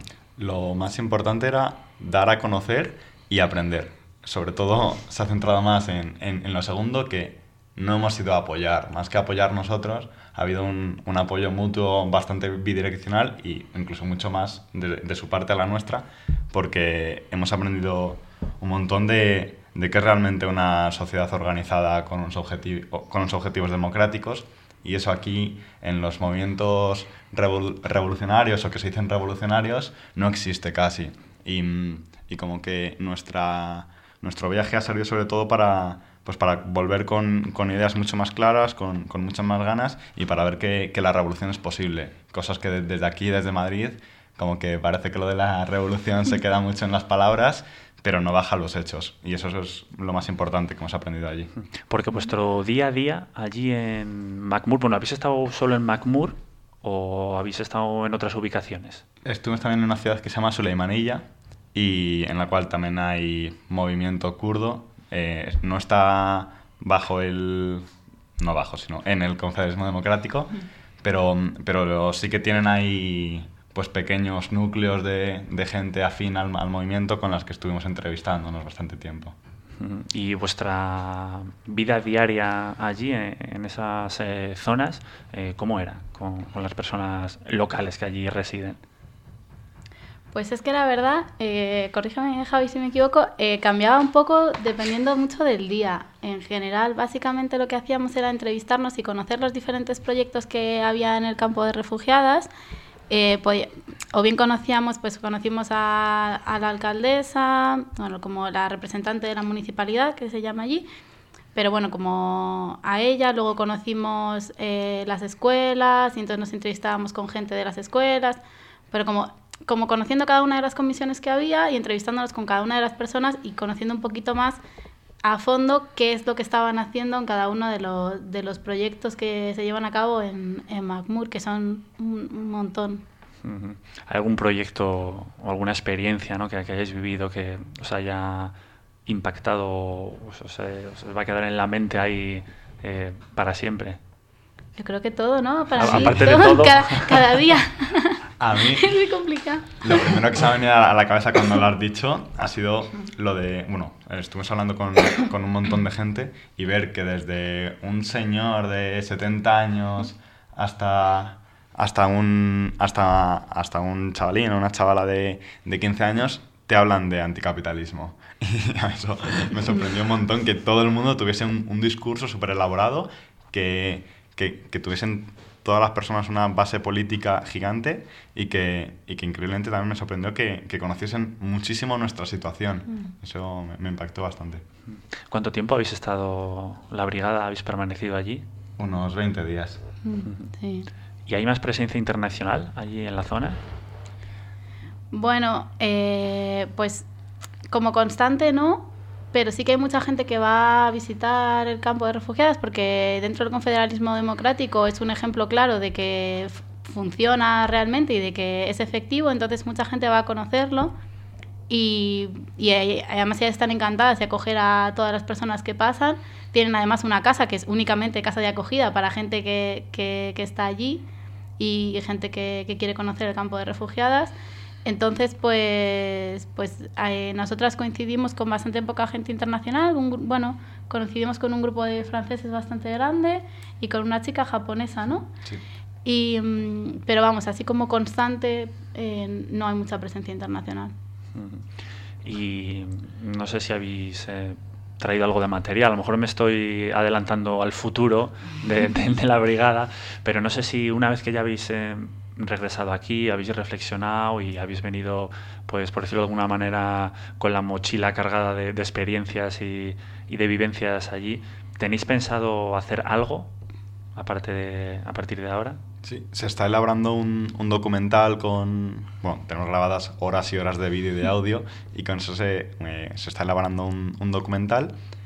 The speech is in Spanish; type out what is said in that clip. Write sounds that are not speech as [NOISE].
Lo más importante era dar a conocer y aprender. Sobre todo se ha centrado más en, en, lo segundo que no hemos ido a apoyar. Más que apoyar nosotros, ha habido un, un apoyo mutuo bastante bidireccional e incluso mucho más de, de, su parte a la nuestra, porque hemos aprendido un montón de, de qué es realmente una sociedad organizada con unos, con unos objetivos democráticos. Y eso aquí, en los movimientos revolucionarios o que se dicen revolucionarios, no existe casi. Y, y como que nuestra, nuestro viaje ha servido sobre todo para, pues para volver con, con ideas mucho más claras, con, con, muchas más ganas y para ver que, que la revolución es posible. Cosas que desde aquí, desde Madrid, como que parece que lo de la revolución se queda mucho en las palabras, pero no baja los hechos. Y eso es lo más importante que hemos aprendido allí. Porque vuestro día a día allí en Macmur, bueno, ¿habéis estado solo en Macmur o habéis estado en otras ubicaciones? Estuvimos también en una ciudad que se llama Suleimanilla y en la cual también hay movimiento kurdo. Eh, no está bajo el... no bajo, sino en el confederalismo democrático, pero, pero sí que tienen ahí pues pequeños núcleos de, de gente afín al, al, movimiento con las que estuvimos entrevistándonos bastante tiempo. ¿Y vuestra vida diaria allí, en esas eh, zonas, eh, cómo era con, con, las personas locales que allí residen? Pues es que la verdad, eh, corrígeme Javi si me equivoco, eh, cambiaba un poco dependiendo mucho del día. En general, básicamente lo que hacíamos era entrevistarnos y conocer los diferentes proyectos que había en el campo de refugiadas eh, o bien conocíamos, pues conocimos a, a, la alcaldesa, bueno, como la representante de la municipalidad, que se llama allí, pero bueno, como a ella, luego conocimos eh, las escuelas, y entonces nos entrevistábamos con gente de las escuelas, pero como, como conociendo cada una de las comisiones que había y entrevistándonos con cada una de las personas y conociendo un poquito más a fondo qué es lo que estaban haciendo en cada uno de, los, de los proyectos que se llevan a cabo en, en MacMur, que son un, un montón. Uh-huh. ¿Algún proyecto o alguna experiencia ¿no? que, que, hayáis vivido que os haya impactado, os, os, os, va a quedar en la mente ahí eh, para siempre? Yo creo que todo, ¿no? Para a, mí, todo, de todo. [LAUGHS] Cada, cada día. [LAUGHS] A mí, [LAUGHS] es muy complicado. Lo primero que se me ha venido a la cabeza cuando lo has dicho ha sido lo de, bueno, estuvimos hablando con, con, un montón de gente y ver que desde un señor de 70 años hasta, hasta, un, hasta, hasta un chavalín o una chavala de, de 15 años te hablan de anticapitalismo. [LAUGHS] Y a eso me sorprendió un montón que todo el mundo tuviese un, un discurso súper elaborado, que, que, que tuviesen todas las personas una base política gigante y que, y que increíblemente también me sorprendió que, que conociesen muchísimo nuestra situación. Mm. Eso me, me, impactó bastante. ¿Cuánto tiempo habéis estado la brigada? ¿Habéis permanecido allí? Unos 20 días. Mm, sí. ¿Y hay más presencia internacional allí en la zona? Bueno, eh, pues como constante no, pero sí que hay mucha gente que va a visitar el campo de refugiadas porque dentro del confederalismo democrático es un ejemplo claro de que funciona realmente y de que es efectivo, entonces mucha gente va a conocerlo y, y además ya están encantadas de acoger a todas las personas que pasan. Tienen además una casa que es únicamente casa de acogida para gente que, que, está allí y gente que, que quiere conocer el campo de refugiadas. Entonces, pues, pues eh, nosotras coincidimos con bastante poca gente internacional. Un, bueno, coincidimos con un grupo de franceses bastante grande y con una chica japonesa, ¿no? Sí. Y, mm, pero vamos, así como constante, eh, no hay mucha presencia internacional. Y no sé si habéis eh, traído algo de material. A lo mejor me estoy adelantando al futuro de, de, de la brigada, pero no sé si una vez que ya habéis regresado aquí, habéis reflexionado y habéis venido, pues por decirlo de alguna manera, con la mochila cargada de, de experiencias y, y, de vivencias allí. ¿Tenéis pensado hacer algo aparte de, a partir de ahora? Sí, se está elaborando un, un, documental con... Bueno, tenemos grabadas horas y horas de vídeo y de audio y con eso se, eh, se está elaborando un, un, documental